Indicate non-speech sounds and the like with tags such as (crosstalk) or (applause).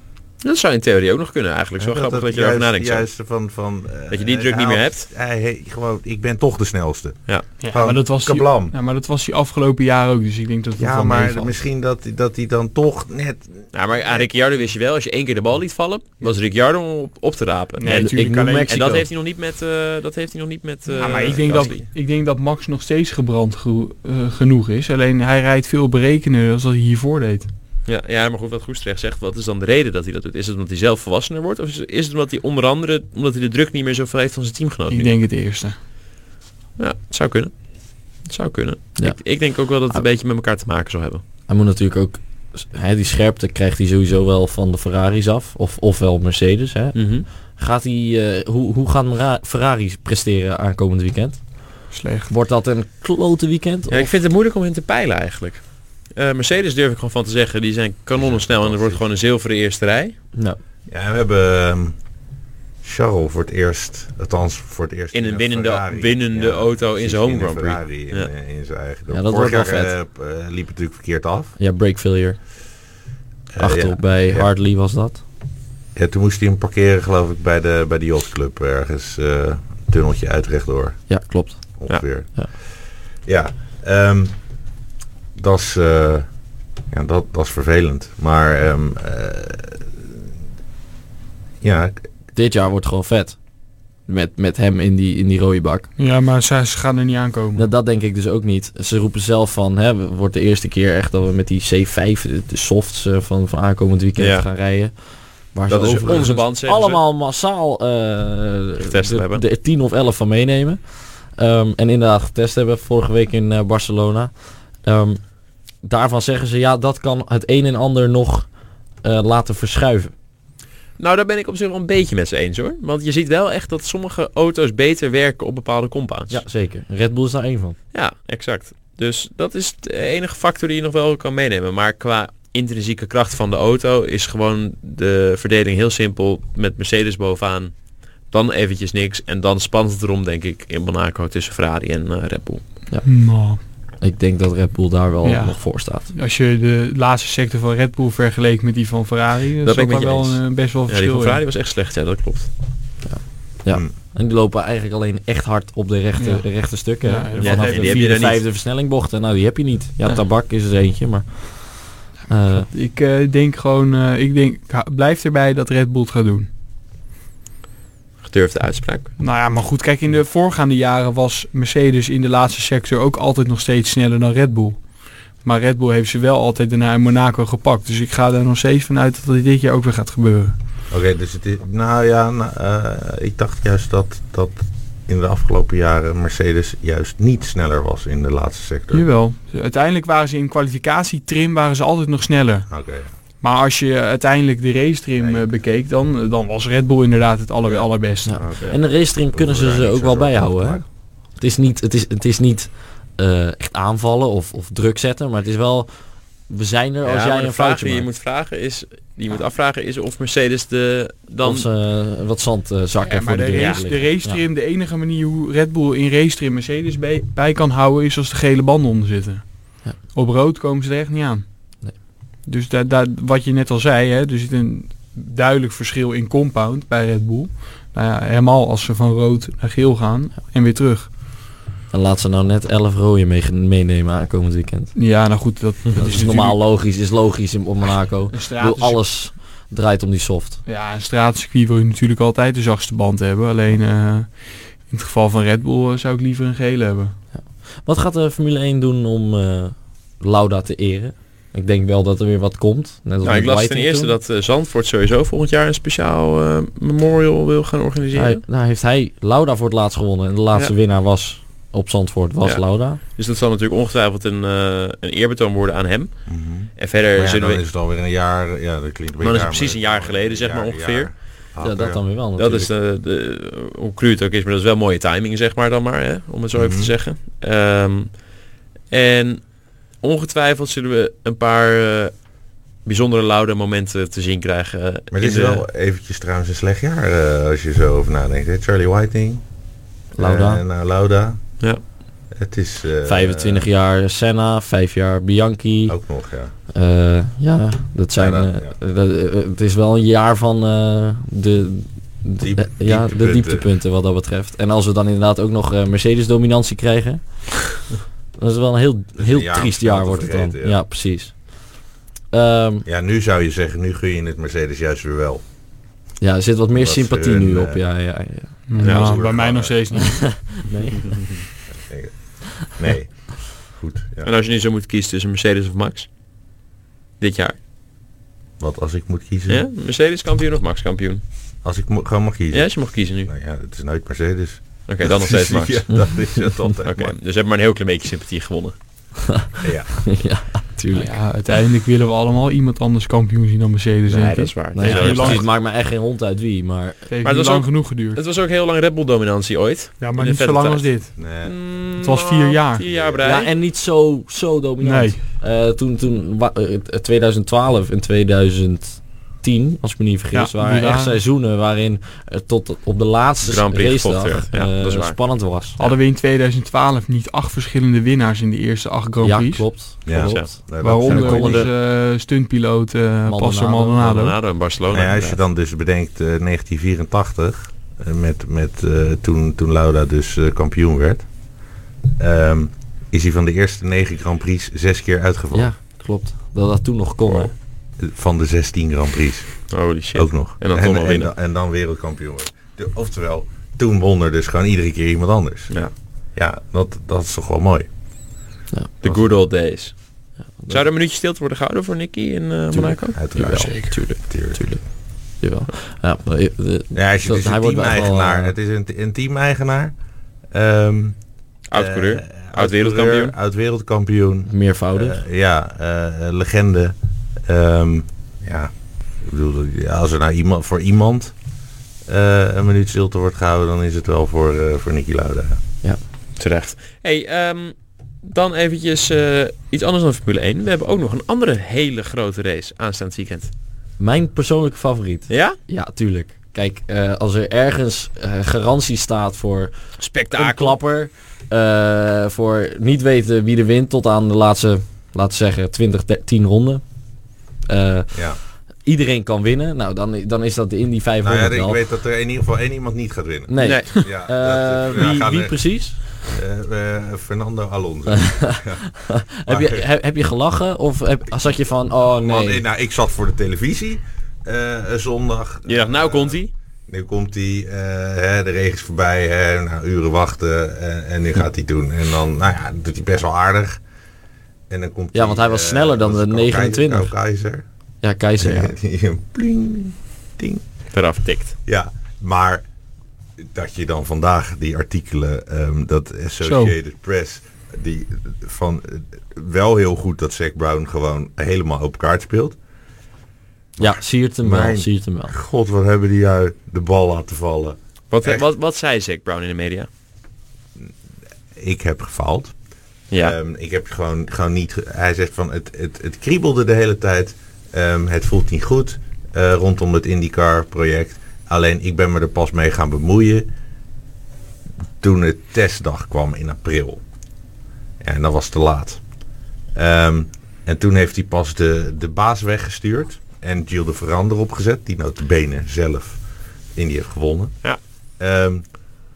Dat zou in theorie ook nog kunnen eigenlijk. Zo grappig dat, je juist- daarover nadenkt. zo. Juist van, van, eh, Dat je die druk hij niet meer haalt- hebt. Hij, hij- gewoon, ik ben toch de snelste. Ja, Gewoon maar dat was die, kablam. ja, maar dat was die afgelopen jaar ook, dus ik denk dat het Ja, wel maar meevalt. misschien dat, hij- dat hij dan toch net... Nou, maar aan Ricciardo wist je wel, als je één keer de bal liet vallen, was Ricciardo om op, op te rapen. Nee, en, natuurlijk ik noem alleen- en Mexico. dat heeft hij nog niet met... eh, dat heeft hij nog niet met eh, Ja, maar ik denk, dat, Gasly. ik denk dat Max nog steeds gebrand gro- eh, genoeg is. Alleen hij rijdt veel berekender dan dat hij hiervoor deed. Ja, ja, maar goed, wat Goes terecht zegt, wat is dan de reden dat hij dat doet? Is het omdat hij zelf volwassener wordt? Of is, is het omdat hij onder andere, omdat hij de druk niet meer zoveel heeft van zijn teamgenoot nu? Ik denk het eerste. Ja, het zou kunnen. Het zou kunnen. Ja. Ik, ik denk ook wel dat het een beetje met elkaar te maken zal hebben. Hij moet natuurlijk ook... Hij, die scherpte krijgt hij sowieso wel van de Ferraris af. Of, ofwel Mercedes. Hè. Gaat hij, eh, hoe, hoe gaan Mera- Ferraris presteren aankomend weekend? Slecht. Wordt dat een klote weekend? Ja, ik vind het moeilijk om hen te peilen eigenlijk. Eh, Mercedes durf ik gewoon van te zeggen, die zijn kanonnen snel en er wordt gewoon een zilveren eerste rij. Of- nou, Ja, we hebben ehm, Charles voor het eerst, althans voor het eerst... In een winnende- Ferrari. winnende auto in precies, zijn home in een Grand Prix. Ferrari, in, Ja. eh, in zijn eigen. Ja, dat Vorig wordt wel jaar, eh, eh, liep het natuurlijk verkeerd af. ja, break failure. Eh, Achterop ja. bij Ja. Hartley was dat. Ja, toen moest hij hem parkeren, geloof ik, bij de, bij de yachtclub. Ergens eh, een tunneltje uit rechtdoor, Ja, klopt. ongeveer. Ja. Ja, ehm, dat is... eh, ja, dat, dat is vervelend. Maar... ehm, eh, ja, k- Dit jaar wordt gewoon vet. Met, met hem in die, in die rode bak. Ja, maar ze, ze gaan er niet aankomen. Mm. Nou, dat denk ik dus ook niet. Ze roepen zelf van, hè, het wordt de eerste keer echt dat we met die C5, de, de softs eh, van, van aankomend weekend Ja. gaan rijden. Waar Dat ze is overigens onze band, zeggen ze. allemaal massaal eh, Getest de, hebben. de 10 of 11 van meenemen. Ehm, en inderdaad getest hebben vorige week in eh, Barcelona. Ehm, daarvan zeggen ze, ja, dat kan het een en ander nog eh, laten verschuiven. Nou, daar ben ik op zich wel een beetje met ze eens hoor. Want je ziet wel echt dat sommige auto's beter werken op bepaalde compounds. Ja, zeker. Red Bull is daar één van. Ja, exact. Dus dat is de enige factor die je nog wel kan meenemen. Maar qua intrinsieke kracht van de auto is gewoon de verdeling heel simpel. Met Mercedes bovenaan, dan eventjes niks. En dan spant het erom, denk ik, in Monaco tussen Ferrari en eh, Red Bull. Nou, Ik denk dat Red Bull daar wel Ja. nog voor staat. als je de laatste sector van Red Bull vergeleek met die van Ferrari, Dat dan dat ben is ik daar met je wel eens. een, best wel Ja, die verschil van eh? in. Ferrari was echt slecht, ja, dat klopt. Ja. Hm. En die lopen eigenlijk alleen echt hard op de rechte, Ja. de rechte stukken. Ja, hè. ja, Vanaf die heb de je vierde, daar niet. vijfde versnellingbochten. Nou, die heb je niet. Ja, Nee. tabak is er eentje, maar... eh, Ik eh, denk gewoon, eh, ik denk, ik ha- blijf erbij dat Red Bull het gaat doen. Gedurfde uitspraak. Nou ja, maar goed, kijk, in de voorgaande jaren was Mercedes in de laatste sector ook altijd nog steeds sneller dan Red Bull. Maar Red Bull heeft ze wel altijd daarna in Monaco gepakt. Dus ik ga daar nog steeds van uit dat dat dit jaar ook weer gaat gebeuren. Oké, dus het is... Nou ja, nou, eh, ik dacht juist dat, dat in de afgelopen jaren Mercedes juist niet sneller was in de laatste sector. Jawel. Uiteindelijk waren ze in kwalificatietrim waren ze altijd nog sneller. Oké. Maar als je uiteindelijk de race trim eh, bekeek, dan, dan was Red Bull inderdaad het aller, allerbeste. Ja. oké. En de race trim kunnen ze Daar ze niet ook zo wel zorgen bijhouden. over Hè? Het is niet, het is, het is niet eh, echt aanvallen of, of druk zetten, maar het is wel... We zijn er als Ja, maar jij de een vraag foutje die je maakt. moet vragen is, die je moet afvragen is of Mercedes de dan Of ze eh, wat zand eh, zakken Ja, voor maar de, die drie race, jaar de liggen. race trim, de enige manier hoe Red Bull in race trim Mercedes bij, bij kan houden is als de gele banden onder zitten. Ja. Op rood komen ze er echt niet aan. Nee. Dus daar daar wat je net al zei, hè, er zit een duidelijk verschil in compound bij Red Bull. Nou ja, helemaal als ze van rood naar geel gaan en weer terug. Ja. En laat ze nou net 11 rooien mee, meenemen aankomend weekend. Ja, nou goed, dat, Dat, is, normaal logisch, is logisch in op Monaco. Ik Een bedoel, straatcircuit, alles draait om die soft. ja, een straatcircuit wil je natuurlijk altijd de zachtste band hebben. Alleen eh, in het geval van Red Bull eh, zou ik liever een gele hebben. Wat gaat de Formule 1 doen om eh, Lauda te eren? Ik denk wel dat er weer wat komt. Net als Nou, ik met las ten Whiting eerste toen. dat eh, Zandvoort sowieso volgend jaar een speciaal eh, memorial wil gaan organiseren. Hij, nou, heeft hij Lauda voor het laatst gewonnen. En de laatste Ja. winnaar was op Zandvoort, was Ja. Lauda. Dus dat zal natuurlijk ongetwijfeld een, eh, een eerbetoon worden aan hem. Mhm. En verder Maar ja, zullen dan we... is het alweer een jaar. Ja, dat klinkt een Dan beetje is het raar, precies maar- een jaar geleden, zeg maar, ongeveer. jaar Ja, later, dat dan weer wel Dat natuurlijk. is de, de, hoe cru het ook is, maar dat is wel mooie timing, zeg maar dan maar, hè, om het zo even Mhm. te zeggen. Ehm, en ongetwijfeld zullen we een paar eh, bijzondere laude momenten te zien krijgen. eh, Maar in dit is de- wel eventjes trouwens een slecht jaar eh, als je zo over nadenkt. hè. Charlie Whiting. Lauda. eh, nou, Lauda. Ja. Het is... eh, 25 jaar Senna, 5 jaar Bianchi. Ook nog, ja. Eh, ja, dat zijn... Ja, dat- eh, dat- eh, het is wel een jaar van eh, de... de- Diep- eh, ja, de dieptepunten. dieptepunten wat dat betreft. En als we dan inderdaad ook nog eh, Mercedes-dominantie (laughs) krijgen... dat is wel een heel, een heel jaar om triest snel jaar te wordt het dan. Ja, vergeten, ja. precies. Ehm, Ja, nu zou je zeggen, nu gun je het Mercedes juist weer wel. ja, er zit wat meer Wat sympathie hun, nu eh, op. Ja, ja, ja. Ja, Nou, dat is bij mij ook- nog steeds niet. Nee. Nee. Goed. Ja. En als je nu zo moet kiezen tussen Mercedes of Max? Dit jaar. Wat als ik moet kiezen? Ja? Mercedes kampioen of Max kampioen? Als ik mo- gewoon mag kiezen? Ja, als je mag kiezen nu. Nou ja, het is nooit Mercedes. Oké, dan nog steeds Max. (laughs) Ja, Oké, dat is het altijd. Max. dus heb maar een heel klein beetje sympathie gewonnen. Ja. ja, Nou tuurlijk. ja, uiteindelijk willen we allemaal iemand anders kampioen zien dan Mercedes. denk ik. waar. Nou ja, heel precies, lang. het maakt me echt geen hond uit wie, maar... Het heeft Maar maar dat dat is lang ook- genoeg geduurd. Het was ook heel lang Red Bull dominantie ooit. Ja, in maar de niet zo vette lang tijd. als dit. Nee. Het was vier jaar. Vier jaar bij. Ja, en niet zo, zo dominant. Nee. Eh, toen, toen wa- eh, eh, 2012 en 2010, als ik me niet vergis, Ja, waren die echt waren- seizoenen waarin het tot op de laatste Grand Prix racedag gevochten werd. Ja, eh, dat is waar. spannend was. Hadden we in 2012 niet acht verschillende winnaars in de eerste acht Grand ja, Prix? klopt. Ja. klopt. Nee, dat zou Waaronder ik onze niet- eh, stuntpiloot eh Maldonado. Pastor Maldonado. Maldonado en Barcelona. Nou ja, als je inderdaad. dan dus bedenkt eh, 1984, eh, met, met, eh, toen, toen Lauda dus eh, kampioen werd, ehm, is hij van de eerste negen Grand Prix zes keer uitgevallen. Ja, klopt. Dat dat toen nog kon. hè. Eh, Van de 16 Grand Prix Holy shit. ook nog. En dan toch nog en, winnen. dan, en dan wereldkampioen wordt. De- Oftewel, toen won er dus gewoon iedere keer iemand anders. Ja. Ja, dat, dat is toch wel mooi. The good old days. Dat- Zou er een minuutje stilte worden gehouden voor Nicky in eh, Monaco? Uiteraard. Jawel, Tuurlijk, Tuurlijk. tuurlijk. Jawel. Ja, maar, eh, de- Ja, als je Dat- dus hij een wordt wel, team-eigenaar. eh, Het is een, een team-eigenaar. Ehm, Oud-coureur. eh, Oud-wereldkampioen. Oh, Eh. dus? Oud-wereldkampioen. meervoudig. Eh, ja, eh, legende. Ehm, ja, bedoel, ja, als er nou iemand, voor iemand eh, een minuut stilte wordt gehouden, dan is het wel voor, eh, voor Niki Lauda. Terecht. hey, ehm, dan eventjes eh, iets anders dan Formule 1. We hebben ook nog een andere hele grote race aanstaand weekend. Mijn persoonlijke favoriet. Ja? Ja, tuurlijk. Kijk, eh, als er ergens eh, garantie staat voor een Spektakel. klapper, eh, voor niet weten wie er wint tot aan de laatste, laten we zeggen, 20, 10 ronden. Eh, Ja. iedereen kan winnen. Nou, dan, dan is dat de Indy Nou 500 ja, ik wel. weet dat er in ieder geval één iemand niet gaat winnen. Nee. Nee. Ja, Eh, dat, eh, ja, wie gaan wie Eh, we- precies? eh, eh, Fernando Alonso. Ah, Heb je, he- heb, je gelachen of heb, zat je van, oh Want, eh, nee. nou, ik zat voor de televisie eh, eh, zondag. Je dacht, nou komt hij. Nu komt hij, eh, hè, de regen is voorbij, hè, nou, uren wachten en, en nu gaat hij doen. En dan, nou ja, doet hij best wel aardig. En dan komt Ja, want hij was eh, sneller dan wat is de het, Kau- 29. Kau- Keizer. Ja, Keizer. ja. (laughs) Die een pling, ding. Veraf tikt. Ja, maar dat je dan vandaag die artikelen, ehm, dat Associated Press, die van eh, wel heel goed dat Zac Brown gewoon helemaal op kaart speelt. Ja, zie het hem wel, Mijn- zie het hem wel. God, wat hebben die jou de bal laten vallen. Wat, Echt? Eh, wat, wat zei Zack Brown in de media? Ik heb gefaald. Ja. Ehm, ik heb gewoon, gewoon niet. ge- Hij zegt van het, het, het kriebelde de hele tijd. Ehm, het voelt niet goed eh, rondom het IndyCar project. Alleen ik ben me er pas mee gaan bemoeien. Toen het testdag kwam in april. Ja, en dat was te laat. Ehm, en toen heeft hij pas de, de baas weggestuurd. En Gilles de Verander opgezet. Die notabene zelf Indy heeft gewonnen. Ja. Ehm,